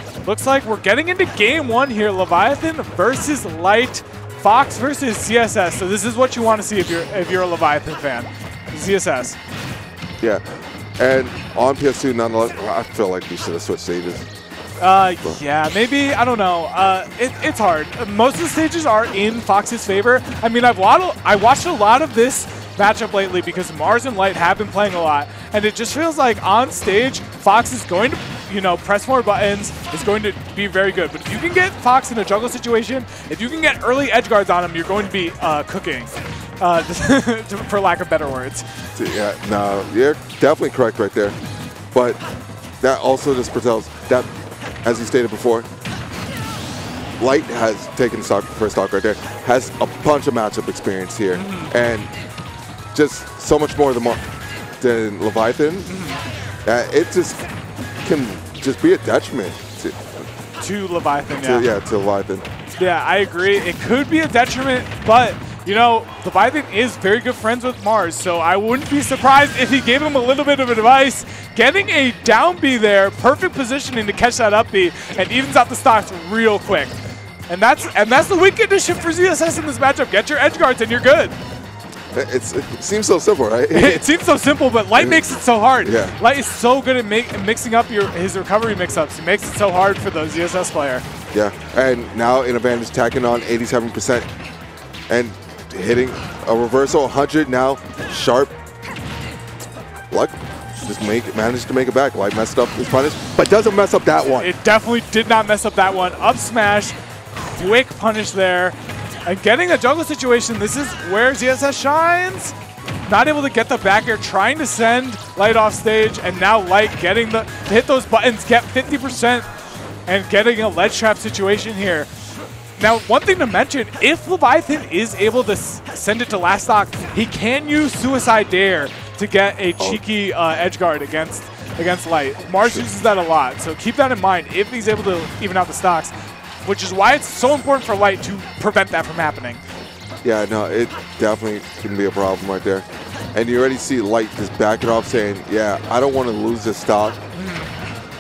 looks like we're getting into game one here. Leviathan versus Light, Fox versus ZSS. So this is what you want to see if you're if you're a Leviathan fan. ZSS. yeah. And on PS2, nonetheless, I feel like we should have switched stages. Uh, yeah, maybe I don't know. Uh, it, it's hard. Most of the stages are in Fox's favor. I mean, I've lot I watched a lot of this matchup lately because Mars and Light have been playing a lot, and it just feels like on stage Fox is going to, you know, press more buttons. Is going to be very good. But if you can get Fox in a juggle situation, if you can get early edge guards on him, you're going to be uh, cooking. Uh, for lack of better words. Yeah, no, you're definitely correct right there. But that also just foretells that, as you stated before, Light has taken stock first stock right there, has a bunch of matchup experience here, and just so much more than, than Leviathan. Uh, it just can just be a detriment to, To Leviathan, to yeah to Leviathan. Yeah, I agree. It could be a detriment, but you know, the Leviathan is very good friends with Mars, so I wouldn't be surprised if he gave him a little bit of advice. Getting a down B there, perfect positioning to catch that up B, and evens out the stocks real quick. And that's and that's the weak condition for ZSS in this matchup. Get your edge guards and you're good. It's, it seems so simple, right? it seems so simple, but Light makes it so hard. Yeah. Light is so good at make, mixing up your his recovery mix-ups. He makes it so hard for the ZSS player. Yeah, and now in advantage tacking on 87% and hitting a reversal 100 now. Sharp. Luck just make managed to make it back. Light messed up his punish, but doesn't mess up that one. It definitely did not mess up that one. Up smash, quick punish there. And getting a juggle situation, this is where ZSS shines. Not able to get the back air, trying to send Light off stage, and now Light getting the to hit those buttons, get 50%, and getting a ledge trap situation here. Now, one thing to mention, if Leviathan is able to send it to last stock, he can use Suicide Dare to get a cheeky uh, edge guard against against Light. Mars uses that a lot, so keep that in mind if he's able to even out the stocks, which is why it's so important for Light to prevent that from happening. Yeah, no, it definitely can be a problem right there. And you already see Light just backing off saying, yeah, I don't want to lose this stock.